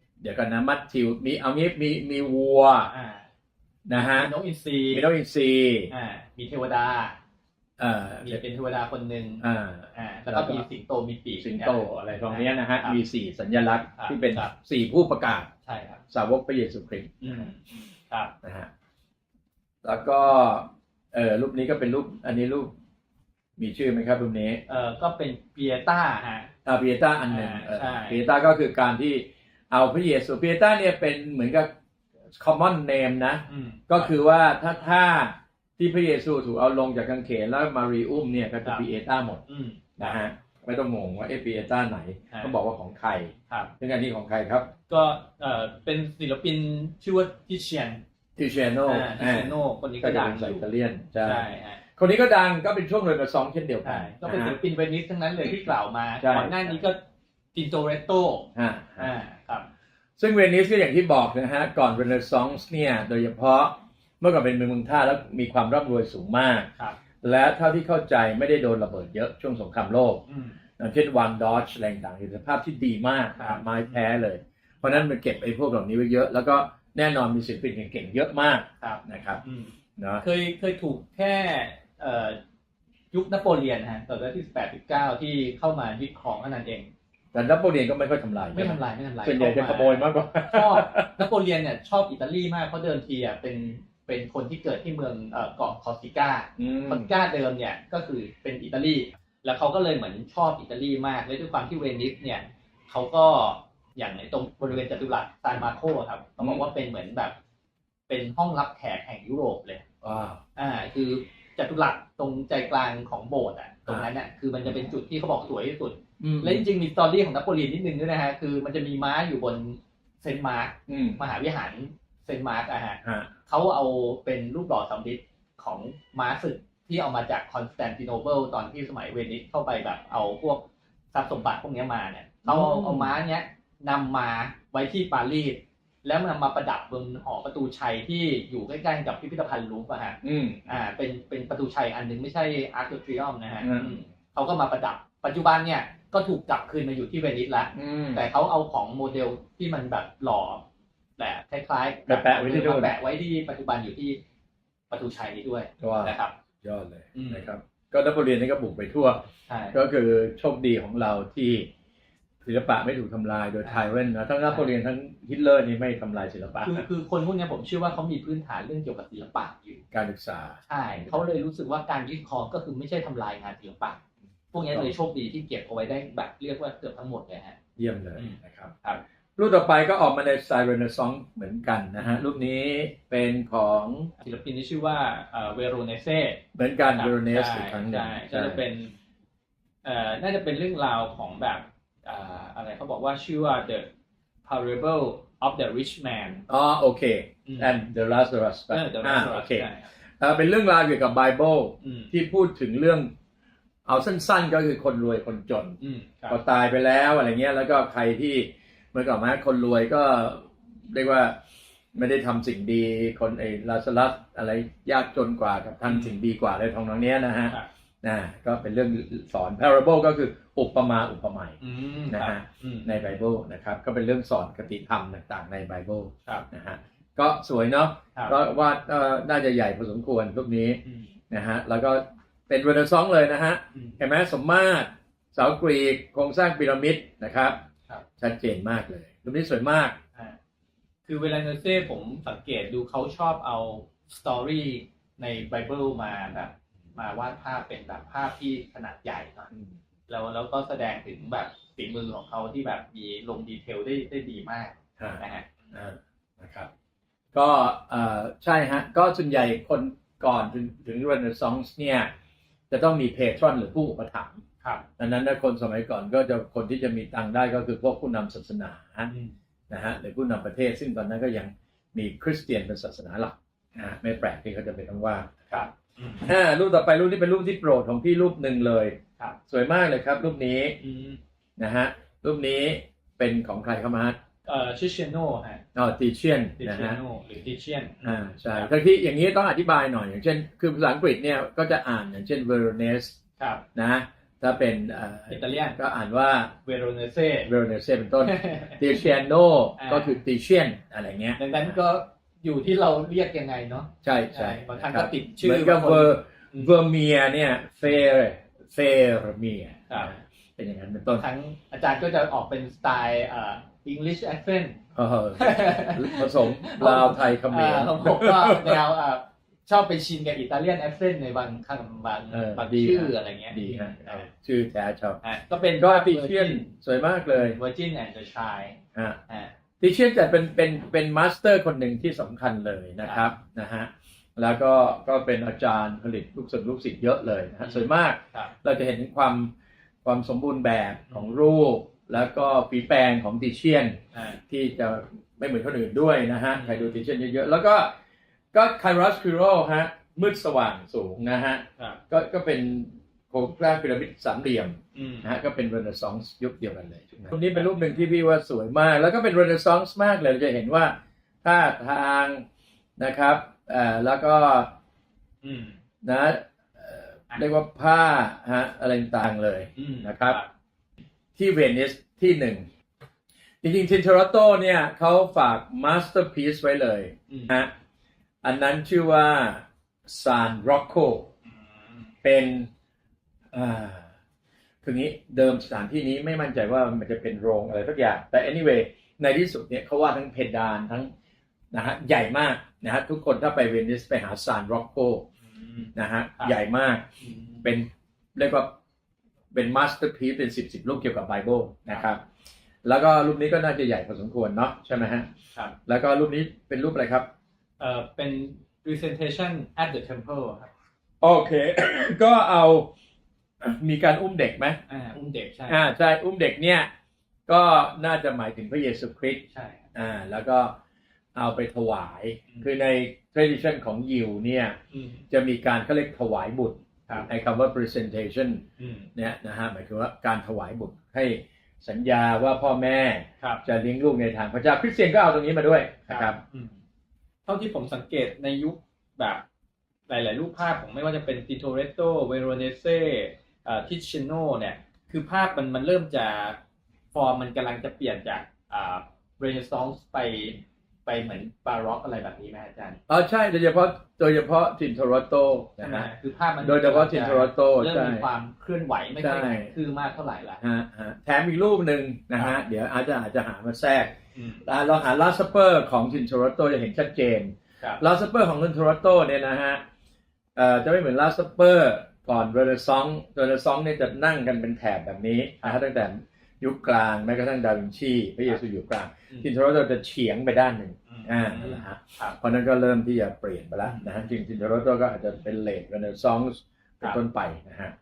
เดี๋ยวกันนะมัทธิวมีเอางี้มีมีวัวอ่านะฮะมีนกอินทรีมีนกอินทรีอ่ามีเทวดาเอ่อ มีเป็นเทวดาคนหนึ่งอ่าอ่าแล้วก็มีสิงโตมีปีกสิงโตอะไรตรงเนี้ยนะฮะครับมีสี่สัญลักษณ์ครับที่เป็นครับสี่ผู้ประกาศใช่ครับสาวกพระเยซูคริสต์อืมครับนะฮะแล้วก็เออรูปนี้ก็เป็นรูป อันนี้รูป มีชื่อไหมครับรูปนี้ เอ่อก็เป็นเปียต้าฮะอาเปียต้าอันหนึ่งอ่าเออใช่เปียต้าก็คือการที่เอาพระเยซูเปียต้าเนี่ยเป็นเหมือนกับ common name นะอืมก็คือว่าถ้าถ้า ที่พระเยซูถูกเอาลงจากกางเขนแล้วมารีอุ้มเนี่ยก็คจะรับปีเอต้าหมดอืมนะฮะไม่ต้องงงว่าเอปีเอต้าไหนฮะต้องบอกว่าของใครครับซึ่งอันนี้ของใครครับ ก็เอ่อเป็นศิลปินชื่อว่าทิเชียนทิเชโนอ่าทิเชโนคนนี้ก็ก็จะดังเป็นอสายยู่อิตาเลียนใช่ใช่ฮะคนนี้ก็ดังก็เป็นช่วงเรเนซองส์เช่นเดียวกัใช่นก็เป็นนะศิฮะลปินเวนิสทั้งนั้นเลยที่กล่าวมาใช่ก่อนหน้านี้ก็ตินโตเรโตฮะอ่าครับซึ่งเวนิสก็อย่างที่บอกนะฮะก่อนเรเนซองส์เนี่ยโดยเฉพาะเมื่อก่อนเป็นเมืองท่าแล้วมีความร่ำรวยสูงมากครับและเท่าที่เข้าใจไม่ได้โดนระเบิดเยอะช่วงสงครามโลกอืมอย่างเช่นวางดอชแรงต่างๆสภาพที่ดีมากครับไม้แท้เลย เพราะฉะนั้นมันเก็บไอ้พวกเหล่านี้ไว้เยอะ แล้วก็แน่นอนมีศิลปินเก่งๆเยอะมากครับนะครับอืมเนาะเคยเคยถูกแค่เอ่อยุคนโปเลียนฮะตอนรัชที่สิบแปดสิบเก้าที่เข้ามายึดครองเท่านั้นเอง แต่นโปเลียนก็ไม่ค่อยทำลาย ไม่ทำลายไม่ทำลายส่วนใหญ่จะขโมยมากกว่าชอบนโปเลียนเนี่ยชอบอิตาลีมากเพราะเดิมทีอะเป็น เป็นคนที่เกิดที่เมืองเอ่อเกาะคอร์ซิก้าอืมคอร์ซิก้าเดิมเนี่ยก็คือเป็นอิตาลี แล้วเขาก็เลยเหมือนชอบอิตาลีมากและด้วยความที่เวนิสเนี่ยเขาก็อย่างในตรงบริเวณจัตุรัสซานมาโคครับต้องบอกว่าเป็นเหมือนแบบ เป็นห้องรับแขกแห่งยุโรปเลยว้าวอ่าคือจัตุรัสตรงใจกลางของโบสถ์อะตรงนั้นอะคือมันจะเป็นจุดที่เขาบอกสวยที่สุดอืมและจริงๆมีสตอรี่ของนโปเลียนนิดนึงด้วยนะฮะคือมันจะมีม้าอยู่บนเซนต์มาร์กอืมมหาวิหาร เซนต์มาร์กอะฮะฮะเขาเอาเป็นรูปหล่อสำริดของม้าศึกที่เอามาจากคอนสแตนติโนเปิลตอนที่สมัยเวนิสเข้าไปแบบเอาพวกทรัพย์สมบัติพวกเนี้ยมาเนี่ยเขาเอาเอาม้าเนี้ยนำมาไว้ที่ปารีสแล้วมันนำมาประดับบนหอประตูชัยที่อยู่ใกล้ๆกับพิพิธภัณฑ์ลูฟร์อะฮะอืมอ่า เป็นเป็นประตูชัยอันหนึงไม่ใช่อาร์คทริออมนะฮะอืมอืมเขาก็มาประดับ ปัจจุบันเนี่ยก็ถูกกลับคืนมาอยู่ที่เวนิสแล้วอืมแต่เขาเอาของโมเดลที่มันแบบหล่อ แต่คล้ายๆไปแปะไว้ที่นู่นมาแปะไว้ที่ปัจจุบันอยู่ที่ประตูชัยนี้ด้วยว้าวนะครับ ยอดเลยอืมนะครับ ก็นโปเลียนนี่ก็บุกไปทั่วใช่ก็คือโชคดีของเราที่ศิลปะไม่ถูกทำลายโดยไทเรนนะทั้งนโปเลียนทั้งฮิตเลอร์นี่ไม่ทำลายศิลปะคือคือคนพวกเนี้ยผมเชื่อว่าเขามีพื้นฐานเรื่องเกี่ยวกับศิลปะอยู่ การศึกษาใช่เขาเลยรู้สึกว่าการยึดครองก็คือไม่ใช่ทำลายงานศิลปะพวกเนี้ยเลยโชคดีที่เก็บเอาไว้ได้แบบเรียกว่าเกือบทั้งหมดเลยฮะเยี่ยมเลยอืมนะครับค รับรูปต่อไปก็ออกมาในสไตล์เรเนซองส์เหมือนกันนะฮะรูปนี้เป็นของศิลปินที่ชื่อว่าเวโรเนเซ่เหมือนกันเวโรเนสอีกครั้งหนึ่งใช่ก็จะเป็นเอ่อน่าจะเป็นเรื่องราวของแบบอ่าอะไรเขาบอกว่าชื่อว่า the parable of the rich man อ๋อโอเคอืม and the Lazarus เออ The อ่า Lazarus โอเคใช่ครับเอ่อเป็นเรื่องราวเกี่ยวกับไบเบิลอืมที่พูดถึงเรื่องเอาสั้นๆก็คือคนรวยคนจนอืมครับพอตายไปแล้วอะไรเงี้ยแล้วก็ใครที่ เมื่อก่อนมาคนรวยก็เรียกว่าไม่ได้ทำสิ่งดีคนไอ้ลาสลัสอะไรยากจนกว่ากับทำสิ่งดีกว่าอะไรทองน้องเนี้ยนะฮะครับนะก็เป็นเรื่องสอน parable ก็คืออุปมาอุปไมยอืมนะคฮะรับอืมในไบเบิลนะครับ ก็เป็นเรื่องสอนคติธรรมต่างๆ ในไบเบิลครับนะฮะก็สวยเนาะครับก็วาดเอ่อน่าจะใหญ่พอสมควรรูปนี้อืมนะฮะแล้วก็เป็นเรเนซองส์เลยนะฮะอืมเห็นไหมสมมาตรเสากรีกโครงสร้างพีระมิดนะครับครับ ชัดเจนมากเลยรูปนี้สวยมาก อ่าคือเวลาเนเซ่ผมสังเกตดูเขาชอบเอาสตอรี่ในไบเบิลมาแบบมาวาดภาพเป็นแบบภาพที่ขนาดใหญ่หน่อยแล้วแล้วก็แสดงถึงแบบฝีมือของเขาที่แบบมีลงดีเทลได้ได้ดีมากอ่านะฮะอ่านะครับ ก็เอ่อใช่ฮะ ก็ส่วนใหญ่คนก่อนถึงถึงเรเนซองส์เนี่ย จะต้องมีเพทรอนหรือผู้อุปถัมภ์ครับ ดังนั้นนะคนสมัยก่อนก็จะคนที่จะมีตังค์ได้ก็คือพวกผู้นำศาสนาอืมนะฮะหรือผู้นำประเทศซึ่งตอนนั้นก็ยังมีคริสเตียนเป็นศาสนาหลักนะฮะไม่แปลกที่เขาจะเป็นต้องว่าครับอืมอ่ารูปต่อไปรูปนี้เป็นรูปที่โปรดของพี่รูปหนึ่งเลยครับสวยมากเลยครับ รูปนี้อืมนะฮะรูปนี้เป็นของใครเข้ามาฮะเอ่อชื่อเชโนฮะอ๋อตีเชียนดินะเชฮะโนหรือดิเชียนอ่าใช่ทั้งที่อย่างนี้ต้องอธิบายหน่อยอย่างเช่น คือภาษาอังกฤษเนี่ยก็จะอ่านอย่างเช่น Veronese ครับนะ ถ้าเป็นเอ่ออิตาเลียนก็อ่านว่าเวโรเนเซ่ Veronese เป็นต้น t i c i a n o อ่าก็คือ t i c i a n อะไรเงี้ยดังนั้นก็อยู่ที่เราเรียกยังไงเนาะใช่ใช่บางครั้งนะก็ติดชื่อเหมือนกับบางคนเวอร์อืมเวอร์เมียเนี่ยเฟร์เฟร์เมียครับเป็นอย่างนั้นเป็นต้นทั้งอาจารย์ก็จะออกเป็นสไตล์เอ่อ English accent เออผสมลาวไทยเขมรอ่าของผมก็แนวอ่า ชอบไปชินกับอิตาเลียน accent ในบางคำบางเออบางดีชื่อฮะอะไรเงี้ยดีฮะอ่าชื่อแท้ชอบอ่าก็เป็นก็ติเชียนสวยมากเลย Virgin and the Shy ฮะอ่าติเชียนจะเป็นเป็นเป็นมาสเตอร์คนหนึ่งที่สำคัญเลยนะครับนะฮะแล้วก็ก็เป็นอาจารย์ผลิตลูกศิษย์ลูกศิษย์เยอะเลยนะฮะสวยมาก ครับ เราจะเห็นถึงความความสมบูรณ์แบบของรูป แล้วก็ฝีแปรงของติเชียน อ่าที่จะไม่เหมือนคนอื่นด้วยนะฮะอืมใครดูติเชียนเยอะๆ แล้วก็ ก็คายรัสคิโรฮะมืดสว่างสูงนะฮะครับก็ก็เป็นโครงสร้างพีระมิดสามเหลี่ยมอืมนะฮะก็เป็นเรเนซองส์ยุคเดียวกันเลยรูปนี้เป็นรูปหนึ่งที่พี่ว่าสวยมาก แล้วก็เป็นเรเนซองส์มากเลยเราจะเห็นว่าท่าทางนะครับเอ่อแล้วก็อืมนะเอ่ออะเรียกว่าผ้าฮะอะไรต่างๆเลยอืมนะครับ ที่เวนิสที่หนึ่งจริงๆทินเทอร์โตเนี่ยเขาฝากมาสเตอร์พีซไว้เลยอืมฮะ อันนั้นชื่อว่าซานร็อกโกอืมเป็นอ่าคืองี้เดิมสถานที่นี้ไม่มั่นใจว่ามันจะเป็นโรงอะไรสักอย่าง แต่ anyway ในที่สุดเนี่ยเขาว่าทั้งเพดานทั้งนะฮะใหญ่มากนะฮะทุกคนถ้าไปเวนิสไปหาซานร็อกโกอืมนะฮะครับใหญ่มากอืมเป็นเรียกว่าเป็นมาสเตอร์พี e เป็นสิบสิบรูปเกี่ยวกับไบเบิลนะครับ แล้วก็รูปนี้ก็น่าจะใหญ่พอสมควรเนาะใช่ไหมฮะครับแล้วก็รูปนี้เป็นรูปอะไรครับ เอ่อเป็น presentation at the temple ครับโอเค ก็เอามีการอุ้มเด็กไหมอ่าอุ้มเด็กใช่อ่าใช่อุ้มเด็กเนี่ย ก็น่าจะหมายถึงพระเยซูคริสต์ใช่อ่า แล้วก็เอาไปถวายอืมคือใน tradition ของยิวเนี่ยอืมจะมีการเขาเรียกถวายบุตรครับในคำว่า presentation อืมเนี่ยนะฮะหมายถึงว่าการถวายบุตรให้สัญญาว่าพ่อแม่ครับจะเลี้ยงลูกในทางพระเจ้าคริสเตียนก็เอาตรงนี้มาด้วยนะครับอืม เท่าที่ผมสังเกตในยุคแบบหลาย ๆ รูปภาพของไม่ว่าจะเป็นติโตเรโตเวโรเนเซ่ทิชโนเนี่ยคือภาพมันมันเริ่มจะฟอร์มมันกำลังจะเปลี่ยนจากอ่าเรเนซองส์ไปไปเหมือนบาร็อกอะไรแบบนี้ไหมอาจารย์อ๋อใช่โดยเฉพาะโดยเฉพาะทินโทรโตใช่นะไหมฮะคือภาพมันโดยเฉพาะทินโทรโตเริ่มใช่มีความเคลื่อนไหวไม่ค่อยใช่คือมากเท่าไหร่ละฮะฮะแถมอีกรูปหนึ่งนะครัฮะบเดี๋ยวอาจจะอาจจะหามาแทรกอืมอ่า เราหาลาสเปอร์ของทินโทรโตจะเห็นชัดเจนครับลาสเปอร์ของทินโทรโตเนี่ยนะฮะเอ่อจะไม่เหมือนลาสเปอร์ก่อนเรเนซองส์เรเนซองส์เนี่ยจะนั่งกันเป็นแถบแบบนี้นะฮะตั้งแต่ยุคกลางแม้กระทั่งดาวินชี พระเยซูอยู่กลางอืมทินโทรโตจะเฉียงไปด้านหนึ่งอืมอ่านั่นแหละฮะครับเพราะนั้นก็เริ่มที่จะเปลี่ยนไปแล้วนะฮะจริงทินโทรโตก็อาจจะเป็นเลดเรเนซองส์เป็นต้นไปนะฮะ